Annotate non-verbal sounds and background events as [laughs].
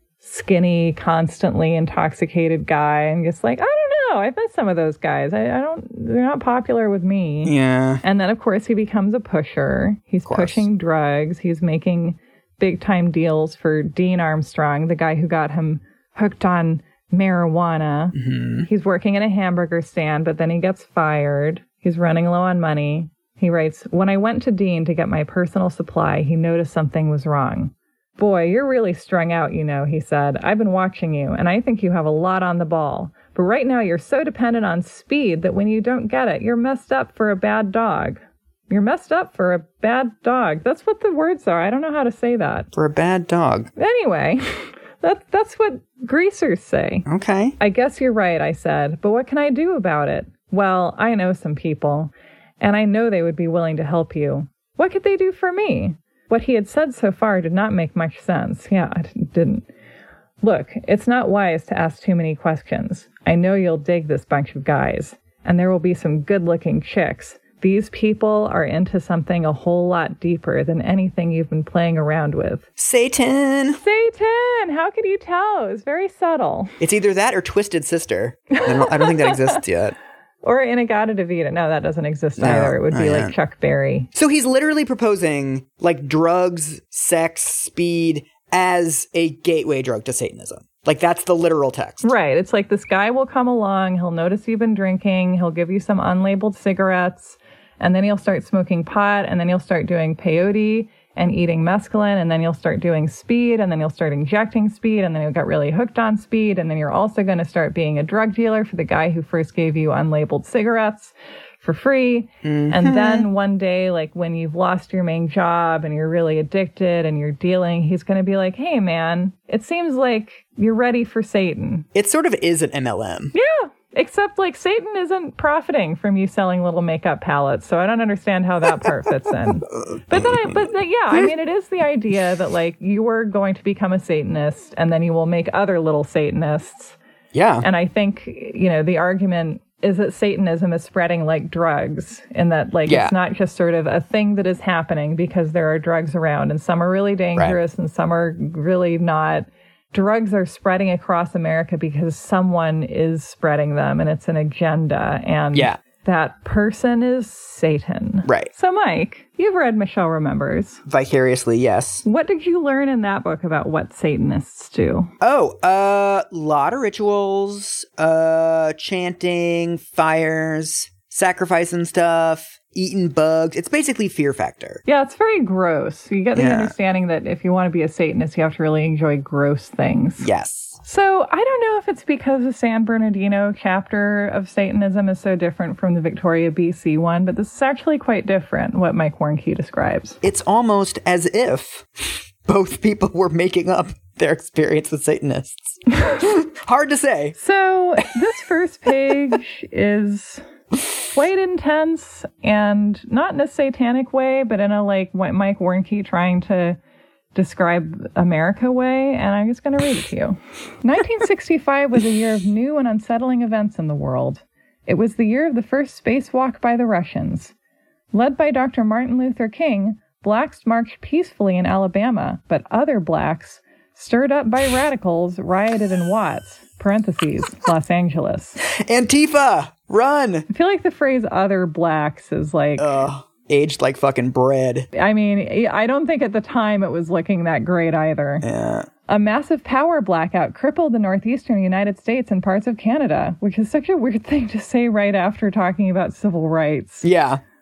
skinny, constantly intoxicated guy. And just like, I don't know. I've met some of those guys. I, I don't, they're not popular with me. Yeah. And then, of course, he becomes a pusher. He's course. pushing drugs. He's making big time deals for Dean Armstrong, the guy who got him hooked on marijuana. Mm-hmm. He's working in a hamburger stand, but then he gets fired. He's running low on money. He writes When I went to Dean to get my personal supply, he noticed something was wrong. Boy, you're really strung out, you know, he said. I've been watching you, and I think you have a lot on the ball. But right now, you're so dependent on speed that when you don't get it, you're messed up for a bad dog. You're messed up for a bad dog. That's what the words are. I don't know how to say that. For a bad dog. Anyway, [laughs] that, that's what greasers say. Okay. I guess you're right, I said, but what can I do about it? Well, I know some people, and I know they would be willing to help you. What could they do for me? What he had said so far did not make much sense. Yeah, it didn't. Look, it's not wise to ask too many questions. I know you'll dig this bunch of guys, and there will be some good looking chicks. These people are into something a whole lot deeper than anything you've been playing around with. Satan. Satan! How could you tell? It was very subtle. It's either that or Twisted Sister. I don't, I don't [laughs] think that exists yet. Or Inagata Devita. No, that doesn't exist either. It would not be yet. like Chuck Berry. So he's literally proposing like drugs, sex, speed as a gateway drug to Satanism. Like that's the literal text. Right. It's like this guy will come along, he'll notice you've been drinking, he'll give you some unlabeled cigarettes, and then he'll start smoking pot, and then he'll start doing peyote and eating mescaline, and then you'll start doing speed, and then you'll start injecting speed, and then you'll get really hooked on speed, and then you're also going to start being a drug dealer for the guy who first gave you unlabeled cigarettes for free. And then one day, like when you've lost your main job and you're really addicted and you're dealing, he's going to be like, hey, man, it seems like you're ready for Satan. It sort of is an MLM. Yeah. Except like Satan isn't profiting from you selling little makeup palettes, so I don't understand how that part fits in. But then, I, but then, yeah, I mean, it is the idea that like you are going to become a Satanist, and then you will make other little Satanists. Yeah. And I think you know the argument is that Satanism is spreading like drugs, and that like Yeah. it's not just sort of a thing that is happening because there are drugs around, and some are really dangerous, and some are really not drugs are spreading across America because someone is spreading them and it's an agenda. And Yeah. that person is Satan. Right. So, Mike, you've read Michelle Remembers. Vicariously, yes. What did you learn in that book about what Satanists do? Oh, uh, lot of rituals, uh, chanting, fires, sacrificing stuff, eating bugs. It's basically fear factor. Yeah, it's very gross. You get the Yeah. understanding that if you want to be a Satanist, you have to really enjoy gross things. Yes. So I don't know if it's because the San Bernardino chapter of Satanism is so different from the Victoria, BC one, but this is actually quite different, what Mike Warnke describes. It's almost as if [laughs] both people were making up their experience with Satanists. Hard to say. So this first page is quite intense and not in a satanic way, but in a like what Mike Warnke trying to describe America way. And I'm just going to read it to you. 1965 was a year of new and unsettling events in the world. It was the year of the first spacewalk by the Russians. Led by Dr. Martin Luther King, blacks marched peacefully in Alabama, but other blacks, stirred up by radicals, rioted in Watts, parentheses, Los Angeles. Antifa, run! I feel like the phrase other blacks is like, Ugh, aged like fucking bread. I mean, I don't think at the time it was looking that great either. Yeah. A massive power blackout crippled the northeastern United States and parts of Canada, which is such a weird thing to say right after talking about civil rights. Yeah.